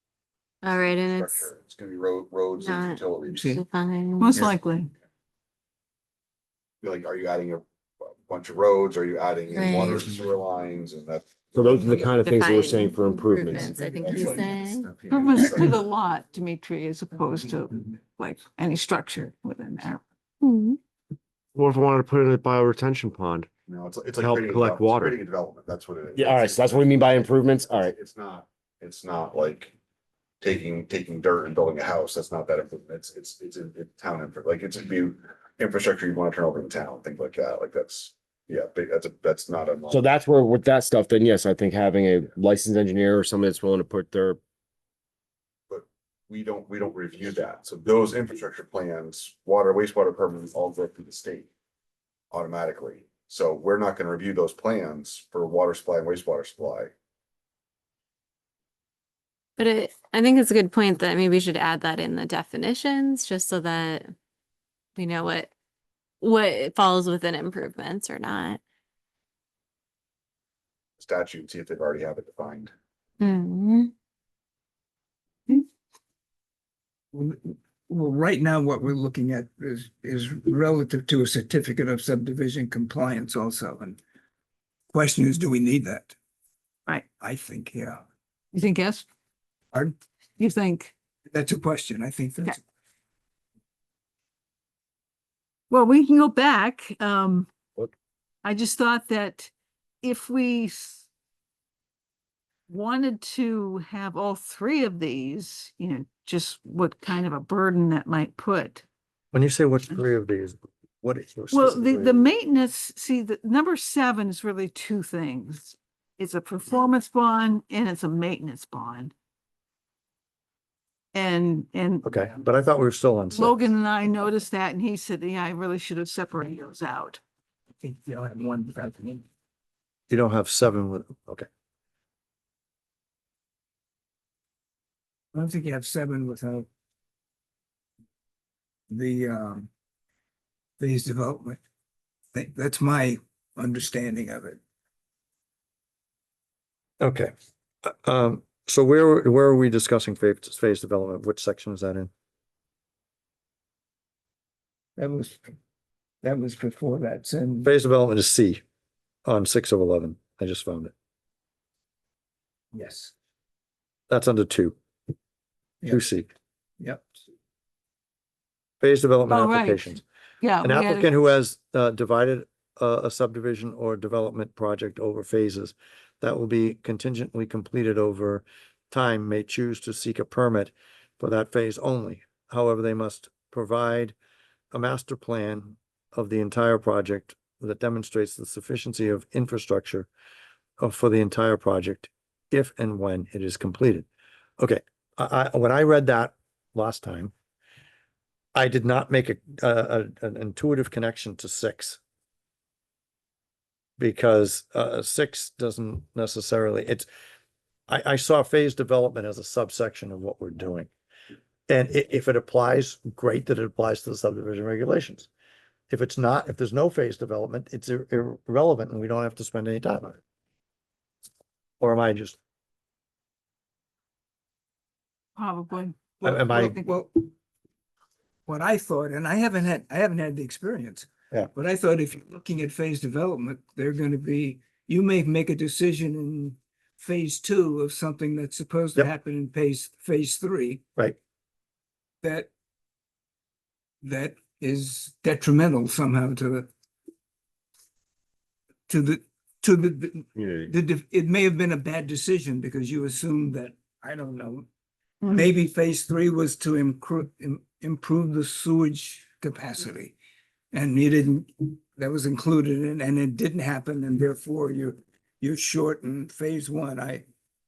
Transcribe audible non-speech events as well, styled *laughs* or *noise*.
All right, and it's It's gonna be road, roads and Not- utilities. Okay. defined. Most likely. Like, are you adding a bunch of roads? Are you adding in water Right. sewer lines and that? So those are the kind of things that we're Defined saying for improvements. I think he's saying. Purpose to *laughs* the lot, Dimitri, as Mm-hmm. opposed to like any structure within there. Hmm. Or if I wanted to put in a bio retention pond. No, it's, it's To like. help creating a collect develop- it's water. Creating a development, that's what it is. Yeah, all right, so that's what we mean by improvements, all right. It's not, it's not like taking, taking dirt and building a house, that's not that improvement, it's, it's, it's in in town, infra- like, it's a new infrastructure you wanna turn over in town, things like that, like, that's, yeah, big- that's, a that's not a. So that's where, with that stuff, then yes, I think having a licensed engineer or someone that's willing to put their, we don't, we don't review that. So those infrastructure plans, water, wastewater permits all go through the state automatically. So we're not gonna review those plans for water supply and wastewater supply. But it, I think it's a good point that maybe we should add that in the definitions, just so that we know what, what falls within improvements or not. Statute, and see if they've already have it defined. Mm. Well, well, right now, what we're looking at is, is relative to a certificate of subdivision compliance also, and question is, do we need that? Right. I think, yeah. You think yes? Pardon? You think, That's a question. I think that's, well, we can go back. Um, Look. I just thought that if we s- wanted to have all three of these, you know, just what kind of a burden that might put When you say what three of these, what? is- Well, the, specifically- the maintenance, see, the number seven is really two things. It's a performance bond and it's a maintenance bond. And, and Okay, but I thought we were still on. six. Logan and I noticed that and he said, yeah, I really should have separated those out. I think they will have one. without the name. You don't have seven with, okay. I don't think you have seven without the, um, these development. That- That's my understanding of it. Okay. Uh, Um, so where, where are we discussing phase, phase development? Which section is that in? That was, that was before that, so. Phase development is C on six of eleven. I just found it. Yes. That's under two. Yeah. Two C. Yep. Phase development Oh, right. applications. Yeah. An we had a- applicant who has uh, divided uh, a subdivision or development project over phases that will be contingently completed over time may choose to seek a permit for that phase only. However, they must provide a master plan of the entire project that demonstrates the sufficiency of infrastructure uh, for the entire project if and when it is completed. Okay, I, I, when I read that last time, I did not make a, a, a- an intuitive connection to six. Because, uh, six doesn't necessarily, it's, I, I saw phase development as a subsection of what we're doing. And i- if it applies, great that it applies to the subdivision regulations. If it's not, if there's no phase development, it's ir- irrelevant and we don't have to spend any time on it. Or am I just, Probably. Am- am Well, I- Well, what I thought, and I haven't had, I haven't had the experience. Yeah. But I thought if you're looking at phase development, they're gonna be, you may make a decision in phase two of something that's supposed to Yep. happen in phase, phase three. Right. That that is detrimental somehow to the to the, to the, community. the, def- it may have been a bad decision because you assumed that, I don't know, Mhm. maybe phase three was to improve, improve the sewage capacity. And you didn't, that was included and, and it didn't happen and therefore you're, you're short in phase one. I,